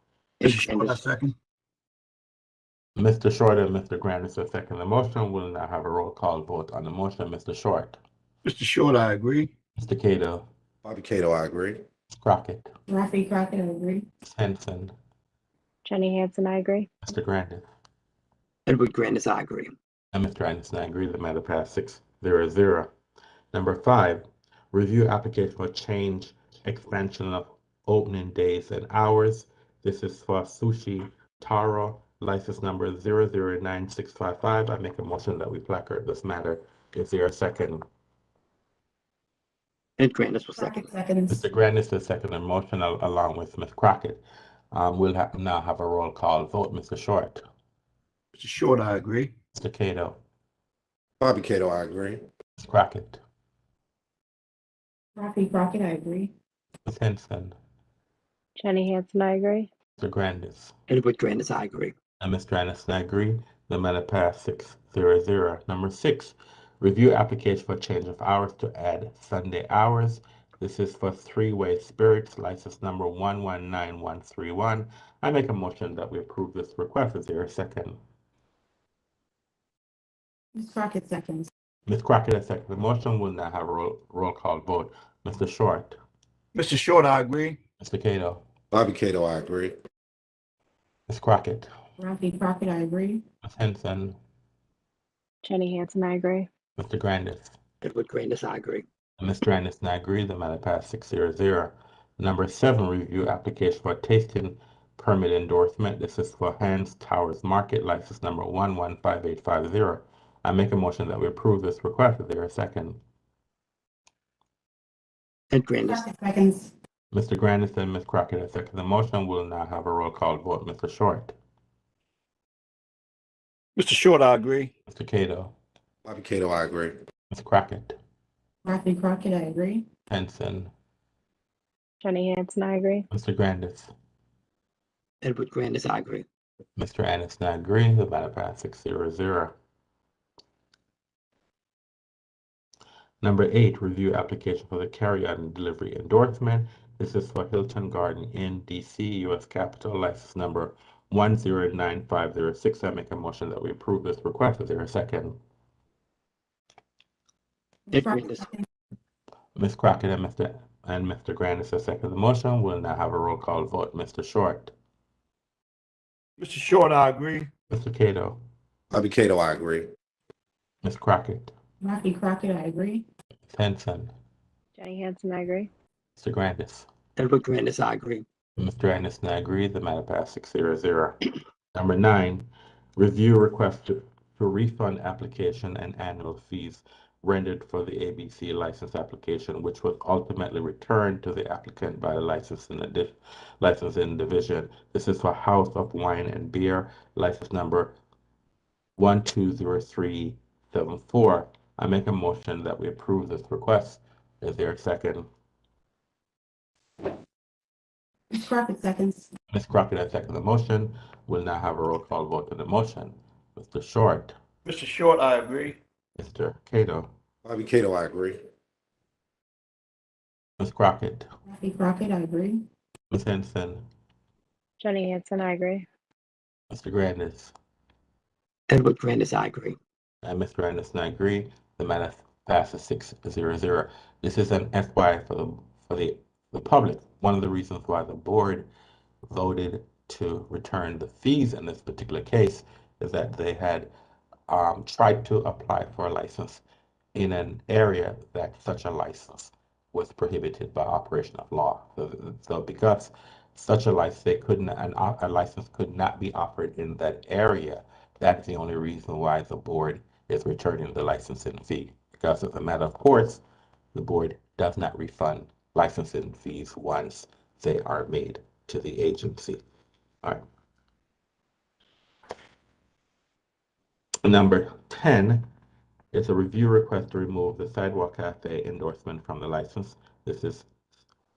Mr. Short, I second. Mr. Short and Mr. Grandis are second the motion. We'll now have a roll call vote on the motion. Mr. Short, Mr. Short, I agree. Mr. Cato, Bobby Cato, I agree. Crockett, Rafi Crockett, I agree. Henson, Jenny Hansen, I agree. Mr. Grandis, Edward Grandis, I agree. and Mr. Anderson. I agree. The matter passed six zero zero. Number five, review application for change expansion of opening days and hours. This is for Sushi Taro, license number zero zero nine six five five. I make a motion that we placard this matter. Is there a second? Ed Grandis will second. Crockett seconds. Mr. Grandis has seconded the motion al- along with Ms. Crockett. Um, we'll ha- now have a roll call vote. Mr. Short, Mr. Short, I agree. Mr. Cato, Bobby Cato, I agree. Ms. Crockett, Rafi Crockett, I agree. Ms. Henson, Jenny Hansen, I agree. Mr. Grandis, Edward Grandis, I agree. and Mr. Anderson. I agree. The matter passed six zero zero. Number six, review application for change of hours to add Sunday hours. This is for Three Way Spirits, license number one one nine one three one. I make a motion that we approve this request. Is there a second? Ms. Crockett seconds. Ms. Crockett has seconded the motion. We'll now have a roll, roll call vote. Mr. Short, Mr. Short, I agree. Mr. Cato, Bobby Cato, I agree. Ms. Crockett, Rafi Crockett, I agree. Ms. Henson, Jenny Hansen, I agree. Mr. Grandis. Edward Grandis, I agree. And Mr. Anderson, I agree. The matter passed six zero zero. Number seven, review application for tasting permit endorsement. This is for Hans Towers Market, license number one one five eight five zero. I make a motion that we approve this request. Is there a second? Ed Grandis, Crockett seconds. Mr. Grandis and Ms. Crockett have seconded the motion. We'll now have a roll call vote. Mr. Short, Mr. Short, I agree. Mr. Cato, Bobby Cato, I agree. Ms. Crockett, Rafi Crockett, I agree. Henson, Jenny Hansen, I agree. Mr. Grandis. Edward Grandis, I agree. Mr. Anderson, I agree. The matter passed six zero zero. Number eight, review application for the carryout and delivery endorsement. This is for Hilton Garden Inn, DC, US Capitol, license number one zero nine five zero six. I make a motion that we approve this request. Is there a second? Ms. Crockett Agreed. seconds. Ms. Crockett and Mr. and Mr. Grandis has seconded the motion. We'll now have a roll call vote. Mr. Short, Mr. Short, I agree. Mr. Cato, Bobby Cato, I agree. Ms. Crockett, Rafi Crockett, I agree. Ms. Henson, Jenny Hansen, I agree. Mr. Grandis. Edward Grandis, I agree. Mr. Anderson, I agree. The matter passed six zero zero. Number nine, review request to to refund application and annual fees rendered for the ABC license application, which was ultimately returned to the applicant by the licensing addi- licensing division. This is for House of Wine and Beer, license number one two zero three seven four. I make a motion that we approve this request. Is there a second? Ms. Crockett seconds. Ms. Crockett has seconded the motion. We'll now have a roll call vote on the motion. Mr. Short, Mr. Short, I agree. Mr. Cato, Bobby Cato, I agree. Ms. Crockett, Rafi Crockett, I agree. Ms. Henson, Jenny Hansen, I agree. Mr. Grandis, Edward Grandis, I agree. and Mr. Anderson, I agree. The matter passes six zero zero. This is an FYI for the, for the, the public. One of the reasons why the board voted to return the fees in this particular case is that they had um, tried to apply for a license in an area that such a license was prohibited by operation of law. So, so because such a license, they couldn't, an, o- a license could not be offered in that area. That's the only reason why the board is returning the licensing fee. Because as a matter of course, the board does not refund licensing fees once they are made to the agency. All right. Number ten is a review request to remove the Sidewalk Cafe endorsement from the license. This is